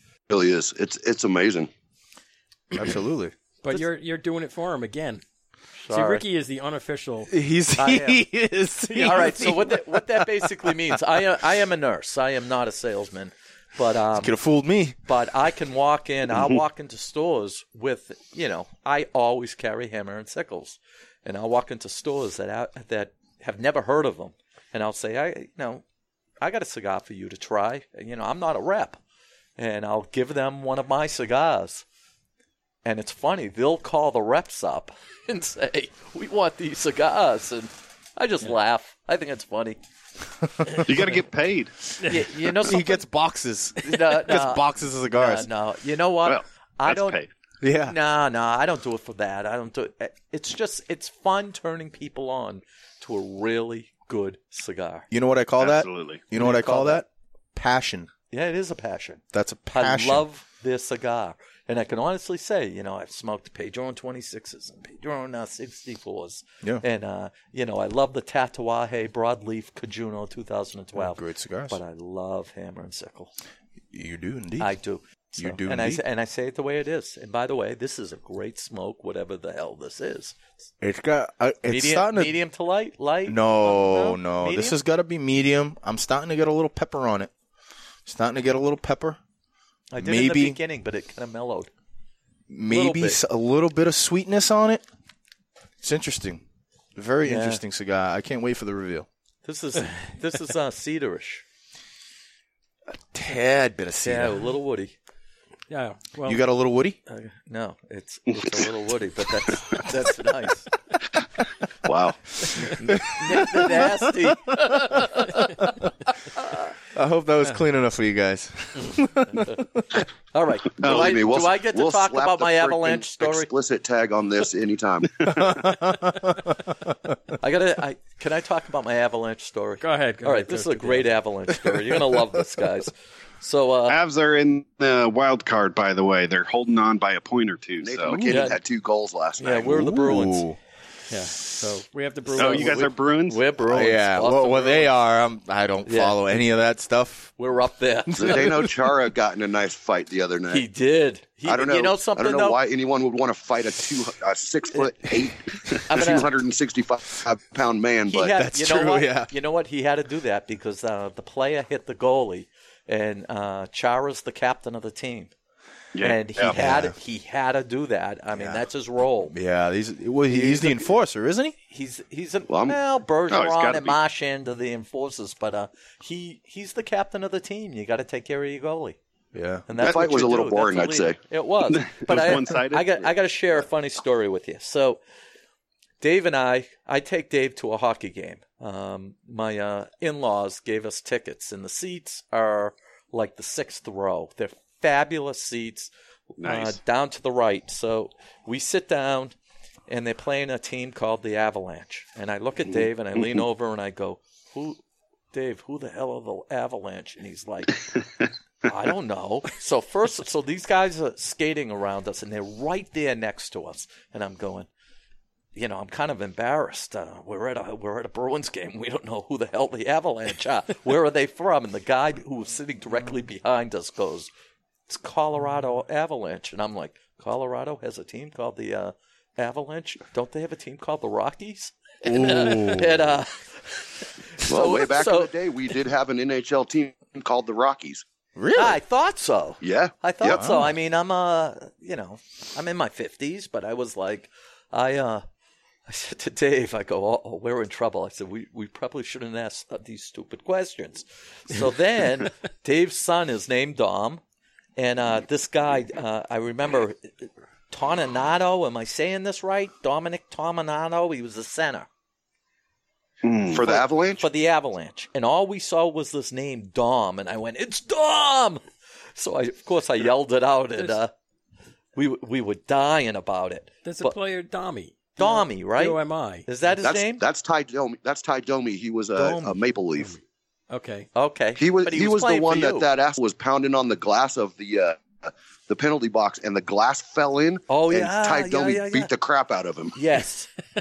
really is. It's it's amazing. absolutely. but you're you're doing it for him again. See, Sorry. Ricky is the unofficial. He's I am. he is. All right, so what that, what that basically means, I am, I am a nurse. I am not a salesman, but um, could have fooled me. but I can walk in. I'll Mm-hmm. walk into stores with you know. I always carry hammer and sickles, and I'll walk into stores that I, that have never heard of them, and I'll say, I you know, I got a cigar for you to try. You know, I'm not a rep, and I'll give them one of my cigars. And it's funny, they'll call the reps up and say, "We want these cigars," and I just laugh. I think it's funny. You got to get paid. You, you know, He something- gets boxes. no, gets no, boxes of no, cigars. no. You know what? Well, that's I don't. paid. Yeah. No, no, I don't do it for that. I don't do it. It's just it's fun turning people on to a really good cigar. You know what I call Absolutely. that? You know what I call that? Passion. Yeah, it is a passion. That's a passion. I love this cigar, and I can honestly say, you know, I've smoked Pedron 26s and Pedron uh, 64s. Yeah. and uh, you know, I love the Tatawahe Broadleaf Cajuno 2012. great cigars. But I love Hammer and Sickle. you do indeed. I do. You do and I indeed. say- and I say it the way it is. And by the way, this is a great smoke, whatever the hell this is. it's got. I it's medium, starting to. medium to light, light. No, no. Medium? This has got to be medium. I'm starting to get a little pepper on it. Starting to get a little pepper. I did in maybe- the beginning, but it kind of mellowed. Maybe bit. s- a little bit of sweetness on it. It's interesting. Very Yeah. interesting cigar. I can't wait for the reveal. This is this is uh, cedarish. Tad bit of Yeah, a little woody. Yeah. Well, You got a little woody? Uh, no, it's it's a little woody, but that's that's nice. Wow. Nick the nasty. I hope that was clean enough for you guys. All right. do, I, Believe me, we'll- do I get to we'll talk slap about the my freaking avalanche story? Explicit tag on this anytime. I gotta. I, can I talk about my avalanche story? Go ahead. Go All right, ahead, this is go a great avalanche story. You're gonna love this, guys. So uh, Avs are in the wild card, by the way. They're holding on by a point or two. Nathan So McKinnon Yeah. had two goals last yeah, night. we're the Bruins. Ooh. Yeah. So We have to brew. Oh, it. you guys are Bruins? we're Bruins. yeah, Off well, the well, they Bruins. are. I'm, I don't Yeah. follow any of that stuff. We're up there. Zdeno Chara got in a nice fight the other night. he did. He, I don't know. You know something I don't know though? why anyone would want to fight a two, a six foot eight, I'm gonna- two hundred and sixty five pound man. He But had, That's you know true, What? yeah. You know what? He had to do that because uh, the player hit the goalie, and uh, Chara's the captain of the team, and he had he had to do that. I mean, that's his role. Yeah, he's well, he- he's the enforcer, isn't he? He's he's an, Well, well, I'm- Bergeron gotta and be. Marchand are the enforcers, but uh, he he's the captain of the team. You got to take care of your goalie. Yeah. And that's That fight what was you a little do. boring, That's I'd elite. It was, but was I, one-sided. I got I got to share a funny story with you. So, Dave and I, I take Dave to a hockey game. Um, my uh, in-laws gave us tickets, and the seats are like the sixth row. They're fabulous seats, Nice. uh, down to the right. So we sit down, and they're playing a team called the Avalanche. And I look at Dave, and I lean over, and I go, "Who, Dave? Who the hell are the Avalanche?" And he's like. I don't know. So first, so these guys are skating around us, and they're right there next to us, and I'm going. You know, I'm kind of embarrassed. Uh, we're at a we're at a Bruins game. We don't know who the hell the Avalanche are. Where are they from? And the guy who was sitting directly behind us goes, "It's Colorado Avalanche." And I'm like, "Colorado has a team called the uh, Avalanche. Don't they have a team called the Rockies?" And, uh, and, uh, well, so- way back so- in the day, we did have an NHL team called the Rockies. Really? I thought so. Yeah, I thought Yep. so. I mean, I'm uh, you know, I'm in my fifties, but I was like, I uh, I said to Dave, I go, oh, we're in trouble. I said, we we probably shouldn't ask these stupid questions. So then, Dave's son is named Dom, and uh, this guy, uh, I remember, Toninato. Am I saying this right? Dominic Toninato. He was the center for the Avalanche. for the Avalanche, and all we saw was this name Dom, and I went, "It's Dom!" So I, of course, I yelled it out, and uh, we w- we were dying about it. That's a But- player, Dommy. Dommy, right? D O M I. Is that his That's name? that's Ty Domi. That's Ty Domi. He was a, Domi. a Maple Leaf. Okay. okay, He was But he, was, the playing for one that you. that ass was pounding on the glass of the uh, the penalty box, and the glass fell in. Oh, and yeah, Ty yeah, Domi yeah, yeah. beat the crap out of him. Yes.